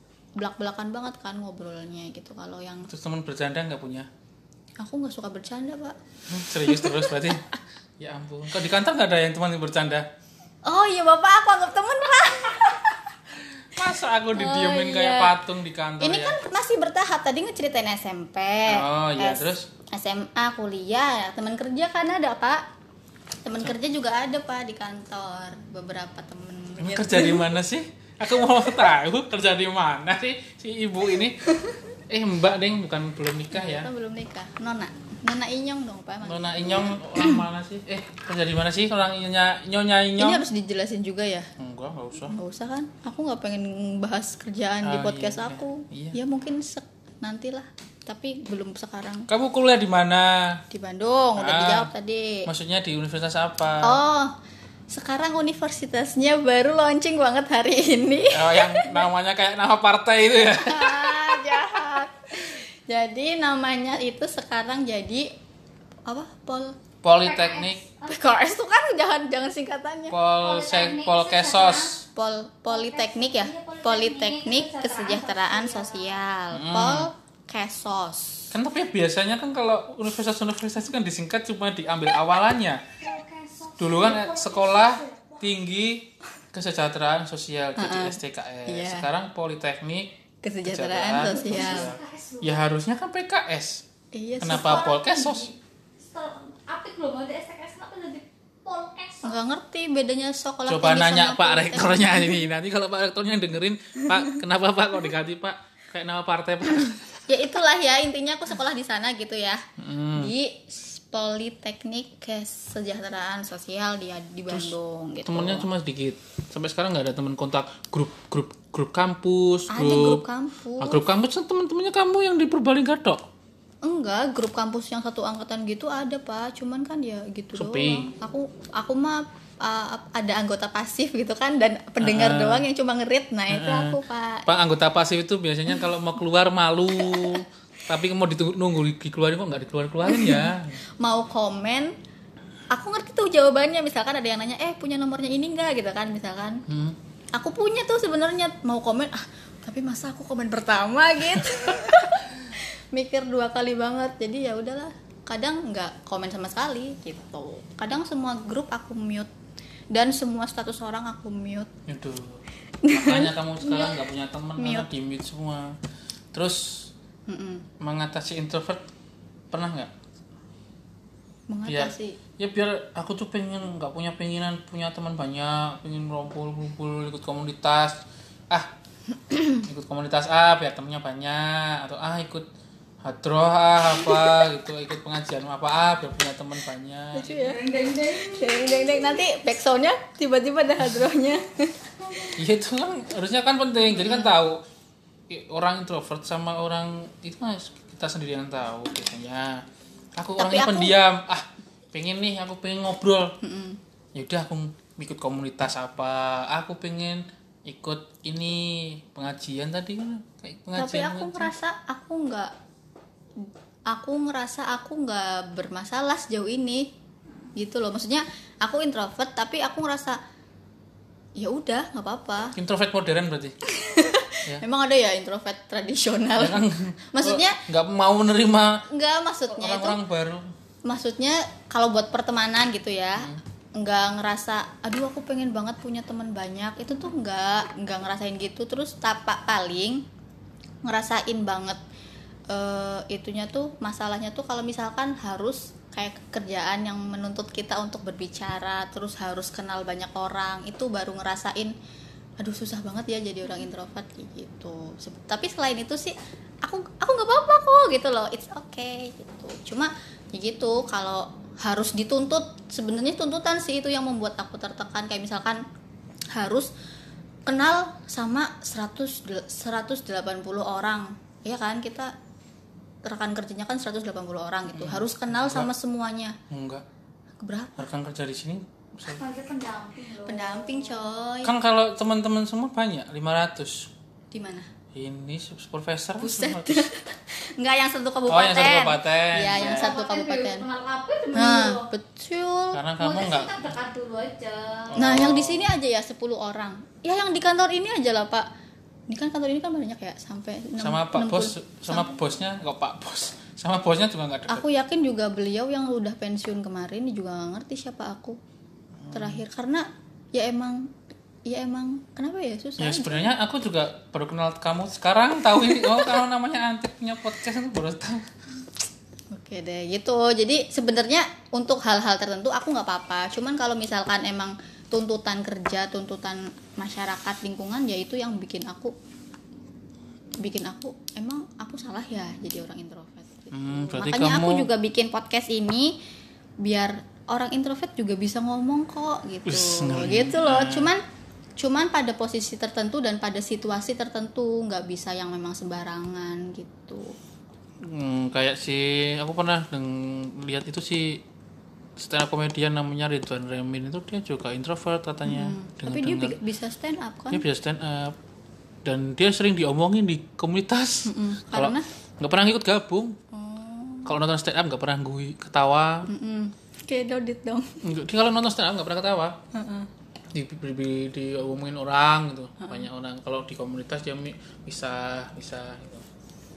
belak-belakan banget kan ngobrolnya gitu kalau yang Terus teman bercanda nggak punya? aku nggak suka bercanda pak Hmm, serius terus berarti? ya ampun. Kok di kantor nggak ada yang teman yang bercanda? oh iya bapak aku anggap temen pak Masa aku didiemin Oh, kayak iya. patung di kantor ini ya? kan masih bertahap tadi ngeceritain SMP Oh, iya, S- terus? SMA kuliah teman kerja kan ada pak teman kerja juga ada pak di kantor beberapa temen Emang kerja di mana sih? Aku mau tahu kerja di mana sih si ibu ini. Eh mbak deng bukan belum nikah ya. Kita belum nikah. Nona. Nona Inyong dong, Pak. emang. Nona Inyong orang mana sih? Eh kerja di mana sih orang Inya- Nyonya Inyong? Ini harus dijelasin juga ya. Enggak, enggak usah. Gak usah kan? Aku nggak pengen bahas kerjaan di Ah, podcast iya, iya. aku. Iya. Ya mungkin sek- nantilah. Tapi belum sekarang. Kamu kuliah di mana? Di Bandung udah Ah. dijawab tadi. Maksudnya di universitas apa? Oh, sekarang universitasnya baru launching banget hari ini. Oh, yang namanya kayak nama partai itu ya. Ah, jahat. Jadi namanya itu sekarang jadi apa? Pol Politeknik, PKS tuh kan jangan jangan singkatannya. Polsek, Polkesos. Pol Politeknik ya. Politeknik Kesejahteraan Sosial. Hmm. Polkesos. Kan tapi biasanya kan kalau universitas-universitas itu kan disingkat cuma diambil awalannya. Dulu kan sekolah tinggi kesejahteraan sosial jadi STKS. Iya. Sekarang Politeknik Kesejahteraan Sosial. Ya harusnya kan PKS. Iya. sih. Kenapa Polkesos? Apik belum ada SKS kenapa jadi polkes? Nggak ngerti bedanya sekolah Coba tinggi nanya sama Pak politeknik. Rektornya ini. Nanti kalau Pak Rektornya dengerin, Pak, kenapa Pak kok diganti Pak? Kayak nama partai Pak. ya itulah ya intinya aku sekolah di sana gitu ya Hmm. di Politeknik Kesejahteraan Sosial di di Bandung gitu Temennya cuma sedikit. Sampai sekarang nggak ada teman kontak grup grup grup kampus, ada grup grup kampus Ah, grup kampus kan teman-temannya kamu yang di Purbalingga tok. enggak grup kampus yang satu angkatan gitu ada pak cuman kan ya gitu Sepi. doang aku aku mah uh, ada anggota pasif gitu kan dan pendengar doang yang cuma ngerit nah itu aku pak Pak anggota pasif itu biasanya kalau mau keluar malu. Tapi mau ditunggu nunggu dikeluarin kok nggak dikeluarin-keluarin ya. mau komen aku ngerti tuh jawabannya misalkan ada yang nanya eh punya nomornya ini enggak gitu kan misalkan Hmm. aku punya tuh sebenarnya mau komen ah tapi masa aku komen pertama gitu mikir dua kali banget jadi ya udahlah kadang nggak komen sama sekali gitu kadang semua grup aku mute dan semua status orang aku mute Aduh. Makanya kamu sekarang nggak punya teman karena di mute semua. Terus Mm-mm. mengatasi introvert pernah nggak? Biar- mengatasi ya biar aku tuh pengen nggak punya penginan punya teman banyak pengen ngumpul ngumpul ikut komunitas ah ikut komunitas ah biar temennya banyak atau ah ikut hadroh ah apa gitu ikut pengajian apa ah biar punya teman banyak lucu ya deng deng deng nanti backsoundnya tiba-tiba ada hadrohnya ya itu kan harusnya kan penting jadi kan tahu i- orang introvert sama orang itu kan kita sendiri yang tahu biasanya aku Tapi orangnya aku- pendiam ah pengen nih aku pengen ngobrol yaudah aku ikut komunitas apa aku pengen ikut ini pengajian tadi kan kayak tapi pengajian aku ngerasa aku nggak aku ngerasa aku nggak bermasalah sejauh ini gitu loh maksudnya aku introvert tapi aku ngerasa ya udah nggak apa-apa introvert modern berarti memang ada ya introvert tradisional maksudnya Oh, nggak mau menerima nggak maksudnya itu orang-orang baru maksudnya kalau buat pertemanan gitu ya nggak ngerasa aduh aku pengen banget punya teman banyak itu tuh nggak nggak ngerasain gitu terus tapak paling ngerasain banget eh, itunya tuh masalahnya tuh kalau misalkan harus kayak kerjaan yang menuntut kita untuk berbicara terus harus kenal banyak orang itu baru ngerasain aduh susah banget ya jadi orang introvert kayak gitu Se- tapi selain itu sih aku aku nggak apa-apa kok gitu loh it's okay gitu cuma ya gitu kalau harus dituntut sebenarnya tuntutan sih itu yang membuat aku tertekan kayak misalkan harus kenal sama 100 del- 180 orang ya kan kita rekan kerjanya kan 180 orang gitu harus kenal sama semuanya enggak berapa rekan kerja di sini saya- Sebagai pendamping loh. pendamping coy kan kalau teman-teman semua banyak 500 di mana Ini se- profesor Buset. semua. Enggak yang satu Oh, kabupaten. yang satu kabupaten. Iya, yang satu biar kabupaten. Kenal kabeh temen Nah, lo. betul. Karena kamu Makanya nggak Kita dekat dulu aja. Nah, yang di sini aja ya 10 orang. Ya yang di kantor ini aja lah, Pak. Ini kan kantor ini kan banyak ya, sampai enam- sama Pak 60. Bos, sama bosnya nggak Pak Bos, sama bosnya juga nggak Ya, dekat. Aku yakin juga beliau yang udah pensiun kemarin juga nggak ngerti siapa aku terakhir karena ya emang ya emang kenapa ya Ya susah aja. sebenarnya aku juga baru kenal kamu sekarang tahu ini oh kalau namanya Antik punya podcast aku baru tahu. Oke deh gitu. Jadi sebenarnya untuk hal-hal tertentu aku nggak apa-apa. Cuman kalau misalkan emang tuntutan kerja tuntutan masyarakat lingkungan yaitu yang bikin aku bikin aku emang aku salah ya jadi orang introvert gitu. Hmm, berarti makanya aku kamu- juga bikin podcast ini biar orang introvert juga bisa ngomong kok gitu Wis, ngeri. gitu Ah. loh cuman cuman pada posisi tertentu dan pada situasi tertentu nggak bisa yang memang sembarangan gitu Hmm, kayak si aku pernah deng- lihat itu si stand up komedian namanya Ridwan Remin itu dia juga introvert katanya. Hmm. tapi dia bi- bisa stand up kan dia bisa stand up dan dia sering diomongin di komunitas Kalau- karena? Oh. nggak pernah ikut gabung kalau nonton stand up nggak pernah gue ketawa Mm-mm. kayak dodit dong Nggak, dia kalau nonton stand up nggak pernah ketawa di, di, di- diomongin orang gitu banyak orang kalau di komunitas dia mi- bisa bisa gitu